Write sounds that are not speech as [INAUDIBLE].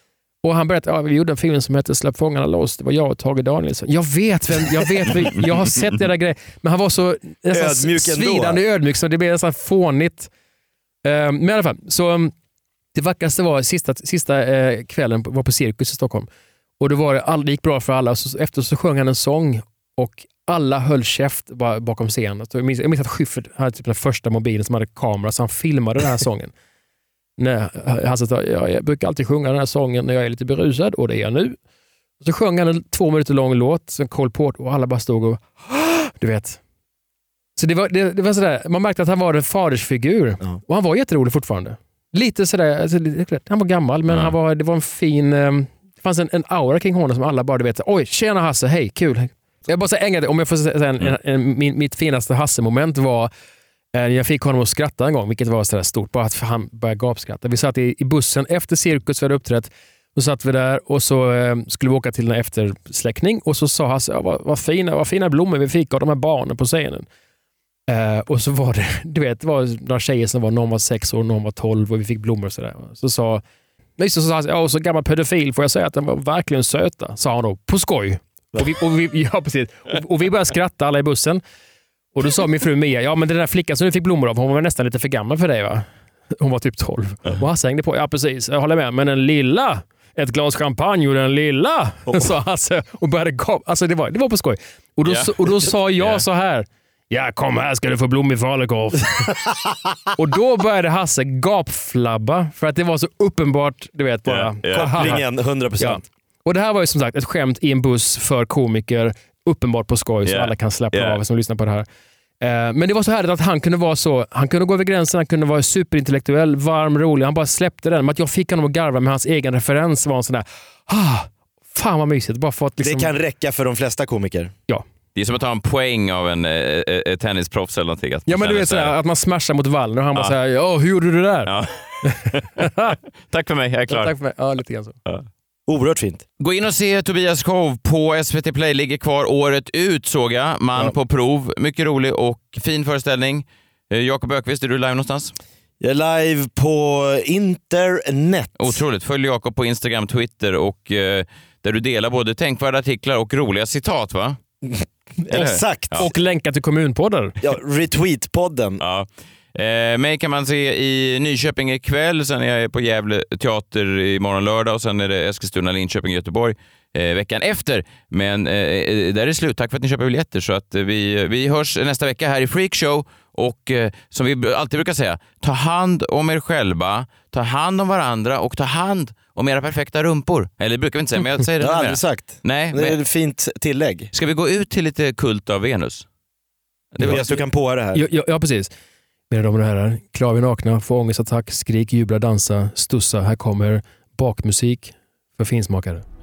Och han berättade, ja, vi gjorde en film som hette Släpp fångarna loss. Det var jag och Tage Danielsson. Jag vet vem, jag vet, vem- jag har sett era grejer. Men han var så nästan Ödmjuk ändå. svidande ödmjuk så det blev nästan fånigt. Eh, Men i alla fall, så um, det vackraste var sista, sista eh, kvällen på- var på Cirkus i Stockholm. Och då var det, all, det gick bra för alla. Så, efter så sjöng han en sång och alla höll käft bara bakom scenen. Så Jag minns, jag minns att Schyffert hade typ den första mobilen som hade kamera så han filmade den [LAUGHS] här sången. Nej, han sa, jag, jag brukar alltid sjunga den här sången när jag är lite berusad och det är jag nu. Så sjöng han en två minuter lång låt, som Cole Porter, och alla bara stod och du vet. Så det var, det, det var sådär, man märkte att han var en fadersfigur. Och han var jätterolig fortfarande. Lite sådär, alltså, lite- han var gammal men han var, det var en fin, eh, det fanns en, en aura kring honom som alla bara du vet, oj tjena Hasse, hej, kul. Jag bara så ägna det, om jag får säga en, en, en, min, mitt finaste Hasse-moment var Eh, Jag fick honom att skratta en gång, vilket var sådär stort. Bara att han började gapskratta. Vi satt i, i bussen efter cirkus, vi hade uppträtt. Då satt vi där och så eh, skulle vi åka till en eftersläckning och så sa Hasse, ja, vad, vad, fina, vad fina blommor vi fick av de här barnen på scenen. Eh, och så var det, du vet, det var några tjejer som var, någon var sex år, någon var tolv och vi fick blommor och sådär. Så sa, nej, så sa Hasse, ja, och så gammal pedofil, får jag säga att de var verkligen söta? Sa han då, på skoj. Och vi, och vi, [LAUGHS] ja, precis. Och, och vi började skratta alla i bussen. Och då sa min fru Mia, ja men den där flickan som du fick blommor av, hon var nästan lite för gammal för dig va? Hon var typ 12. Och Hasse hängde på, ja precis, jag håller med, men den lilla, ett glas champagne och den lilla, sa Hasse och började gapa. Alltså det var, det var på skoj. Och då, Ja. så- och då sa jag så här, ja kom här ska du få blommig falukorv. och då började Hasse gapflabba för att det var så uppenbart, du vet bara. Ja, ja. Kopplingen, 100%. Och det här var ju som sagt ett skämt i en buss för komiker, uppenbart på skoj, så Yeah. alla kan slappna Yeah. av som lyssnar på det här. Eh, Men det var så härligt att han kunde vara så, han kunde gå över gränsen, han kunde vara superintellektuell, varm, rolig. Han bara släppte den. Men att jag fick honom att garva med hans egen referens var en sån där, ah, fan vad mysigt. Bara för att liksom... Det kan räcka för de flesta komiker. Ja. Det är som att ta en poäng av en eh, eh, eh, tennisproffs eller någonting. Att Ja men du känna vet så här, sådär, att man smashar mot vallen och han bara Ja. såhär, ja hur gjorde du det där? [LAUGHS] Tack för mig, jag är klar. Ja, tack för mig. Ja, lite grann så. Oerhört fint. Gå in och se Tobias show på SVT Play. Ligger kvar året ut såg jag. Man på prov. Mycket rolig och fin föreställning. Eh, Jakob Ökvist, är du live någonstans? Jag är live på internet. Otroligt. Följ Jakob på Instagram, Twitter och eh, där du delar både tänkvärda artiklar och roliga citat va? Eller hur? Exakt. Ja. Och länkar till kommunpoddar. Ja, retweet-podden. Ja. Eh, mig kan man se i Nyköping ikväll, sen är jag på Gävle teater imorgon lördag och sen är det Eskilstuna, Linköping, Göteborg eh, veckan efter. Men eh, eh, där är det slut. Tack för att ni köper biljetter. Så att eh, vi, vi hörs nästa vecka här i Freakshow. Och eh, som vi alltid brukar säga, ta hand om er själva, ta hand om varandra och ta hand om era perfekta rumpor. Eller det brukar vi inte säga, men jag [LAUGHS] säger det Det har jag numera. aldrig sagt. Nej, Det är men- ett fint tillägg. Ska vi gå ut till lite Kult av Venus? Det var du kan på det här. Ja, ja, ja precis. Mina damer och herrar, klarar vi nakna, får ångestattack, skrik, jubla, dansa, stussa. Här kommer bakmusik för finsmakare.